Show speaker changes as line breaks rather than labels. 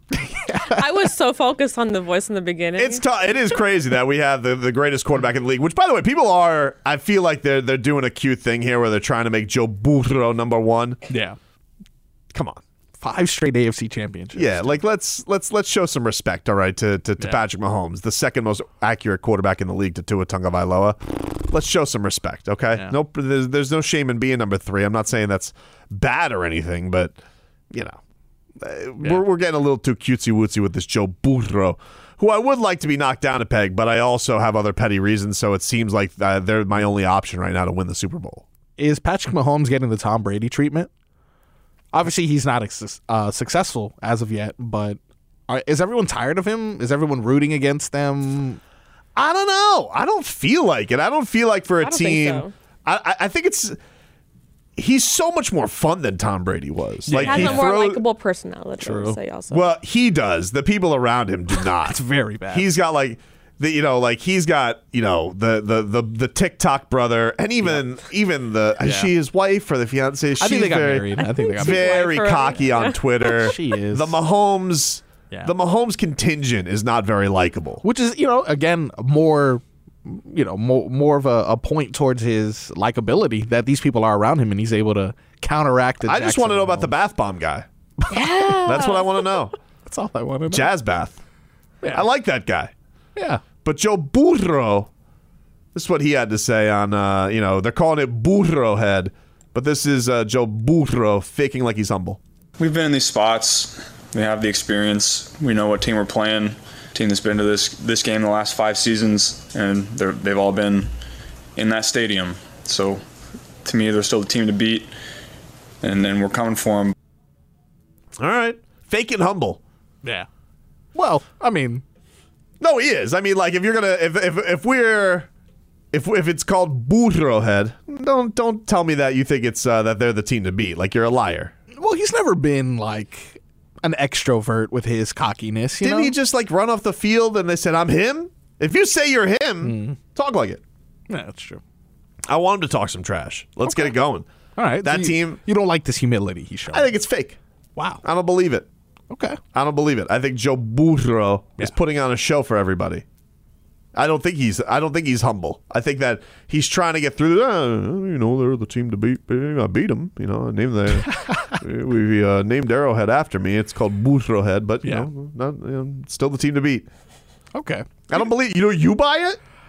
I was so focused on the voice in the beginning.
It's t- it is crazy that we have the, the greatest quarterback in the league. Which, by the way, people are. I feel like they're they're doing a cute thing here where they're trying to make Joe Burrow number one.
Yeah.
Come on,
five straight AFC championships.
Yeah, like let's let's let's show some respect, all right, to to, to Patrick Mahomes, the second most accurate quarterback in the league to Tua Tagovailoa. Let's show some respect, okay?
Yeah.
Nope, there's, there's no shame in being number three. I'm not saying that's bad or anything, but you know, uh, we're we're getting a little too cutesy wootsy with this Joe Burrow, who I would like to be knocked down a peg, but I also have other petty reasons. So it seems like uh, they're my only option right now to win the Super Bowl.
Is Patrick Mahomes getting the Tom Brady treatment? Obviously, he's not ex- uh, successful as of yet, but are, is everyone tired of him? Is everyone rooting against them?
I don't know. I don't feel like it. I don't feel like for a
I don't think
team.
so.
I, I I think it's he's so much more fun than Tom Brady was. Like
has
he
a more
throws.
likable personality. True. Say also.
Well, he does. The people around him do not. it's
very bad.
He's got like the you know like he's got you know the the the, the TikTok brother and even even the
Yeah.
is she his wife or the fiance.
I think
She's
they got
very,
married. I think they got married.
very
She's wife or-
cocky
Yeah.
on Twitter.
She is.
the Mahomes.
Yeah.
The Mahomes contingent is not very likable.
which is you know again more you know more more of a, a point towards his likability that these people are around him and he's able to counteract it
I just want to know about the bath bomb guy. That's what I want to know.
that's all i want to know
Jazz bath. I like that guy.
yeah
But Joe Burro, this is what he had to say on, uh, you know, they're calling it Burro head, but this is uh, Joe Burro faking like he's humble.
We've been in these spots. We have the experience. We know what team we're playing. Team that's been to this this game the last five seasons, and they're, they've all been in that stadium. So, to me, they're still the team to beat, and then we're coming for them.
All right. Fake and humble.
yeah well i mean
No, he is. I mean, like, if you're going to, if, if, if we're. If, if it's called Burro head, don't don't tell me that you think it's uh, that they're the team to beat. Like you're a liar.
well he's never been like an extrovert with his cockiness you
Didn't
know?
he just like run off the field and they said, I'm him? If you say you're him,
Hmm.
talk like it.
yeah that's true
I want him to talk some trash. Let's get it going.
all right
That
so you-
team,
you don't like this humility he showed
I think it's fake.
wow
I don't believe it.
okay
I don't believe it. I think Joe Burrow is putting on a show for everybody. I don't think he's. I don't think he's humble. I think that he's trying to get through. Uh, you know, they're the team to beat. eh, I beat them. You know, I named the we uh, named Arrowhead after me. It's called Burrowhead, but you
Yeah.
know, not you know, still the team to beat.
okay
I don't believe you know you buy it.